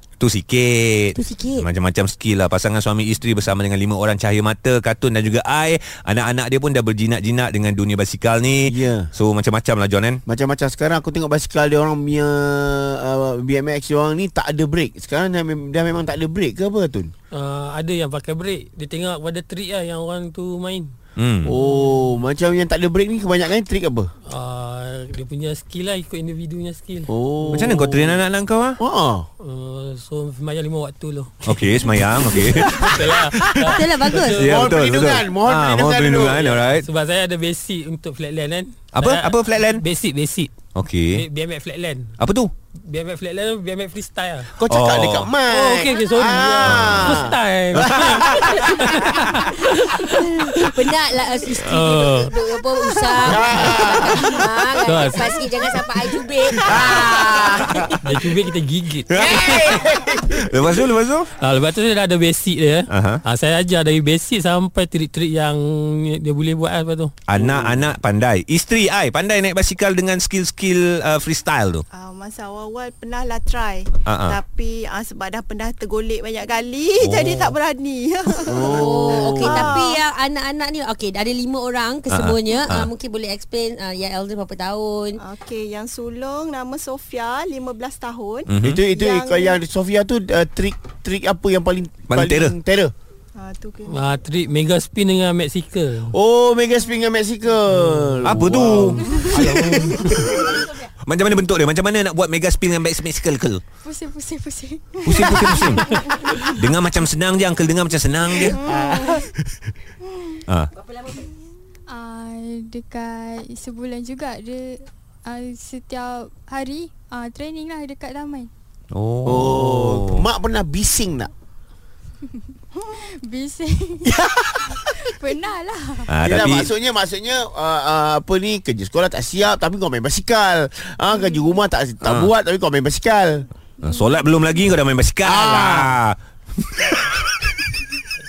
Tu sikit. Tu sikit. Macam-macam skill lah. Pasangan suami isteri bersama dengan lima orang cahaya mata, katun dan juga I. Anak-anak dia pun dah berjinak-jinak dengan dunia basikal ni. Ya. So macam-macam lah John kan? Macam-macam sekarang aku tengok basikal dia orang punya uh, BMX dia orang ni tak ada break. Sekarang dah, mem- dah memang tak ada break ke apa Tun? Uh, ada yang pakai break Dia tengok pada trick lah Yang orang tu main Hmm. Oh, macam yang tak ada break ni kebanyakan trik apa? uh, Dia punya skill lah Ikut individunya skill Oh. Macam mana kau train anak-anak kau ah? Ha. Ah. uh, So semayang lima waktu loh Okey, semayang. Okey. Ya, Betul lah Betul lah bagus. Yeah. Mohon perlindungan, Ah, mohon perlindungan dulu. Eh. Mohon perlindungan, alright. Sebab saya ada basic Untuk flatland kan Apa? Saya- Apa flatland? Basic basic Okey. B- BMX flatland Apa tu? BMX flatland BMX freestyle lah Kau Oh. cakap oh. dekat mic. Oh okay, okay sorry Ah. First time Penat lah uh, isteri Oh. oh. duduk apa usah. Ah, Tu lah. Basket jangan sampai air Ah. cubit. Dia cuba kita gigit Lepas tu, lepas tu? Ah, lepas tu dia dah ada basic dia. Aha. Uh-huh. Ah, saya ajar dari basic sampai trik-trik yang dia boleh buat lah lepas tu. Anak-anak pandai. Isteri I pandai naik basikal dengan skill-skill uh, freestyle tu. Uh, masa awal-awal pernah lah try Ah, ah. Tapi uh, sebab dah pernah tergolek banyak kali Oh. oh. Jadi tak berani Oh, okey Ah. tapi yang anak-anak ni okey ada lima orang kesemuanya uh, mungkin boleh explain uh, yang elder berapa tahun. Okey, yang sulung nama Sofia 15 tahun Mhm. mm. Itu itu yang, Yang- yang Sofia tu uh, trik trik apa yang paling Paling terror. terror? uh, tu ke. Ah, trik mega spin dengan Mexico. Oh, Mega Spring dengan Mexical. Apa tu? Macam mana bentuk dia? Macam mana nak buat mega spin dengan back spin ke? Pusing, pusing, pusing Pusing, pusing, pusing. dengar macam senang je, Uncle. Dengar macam senang je. ah. Uh, dekat sebulan juga dia uh, setiap hari uh, training lah dekat taman. Oh. Oh, mak pernah bising tak? Bising. Pernah lah. Ah, Yelah, tapi maksudnya maksudnya uh, uh, apa ni kerja sekolah tak siap tapi kau main basikal. Ah kerja rumah tak Ah. tak buat tapi kau main basikal. ah, solat belum lagi kau dah main basikal. Ah. Ah.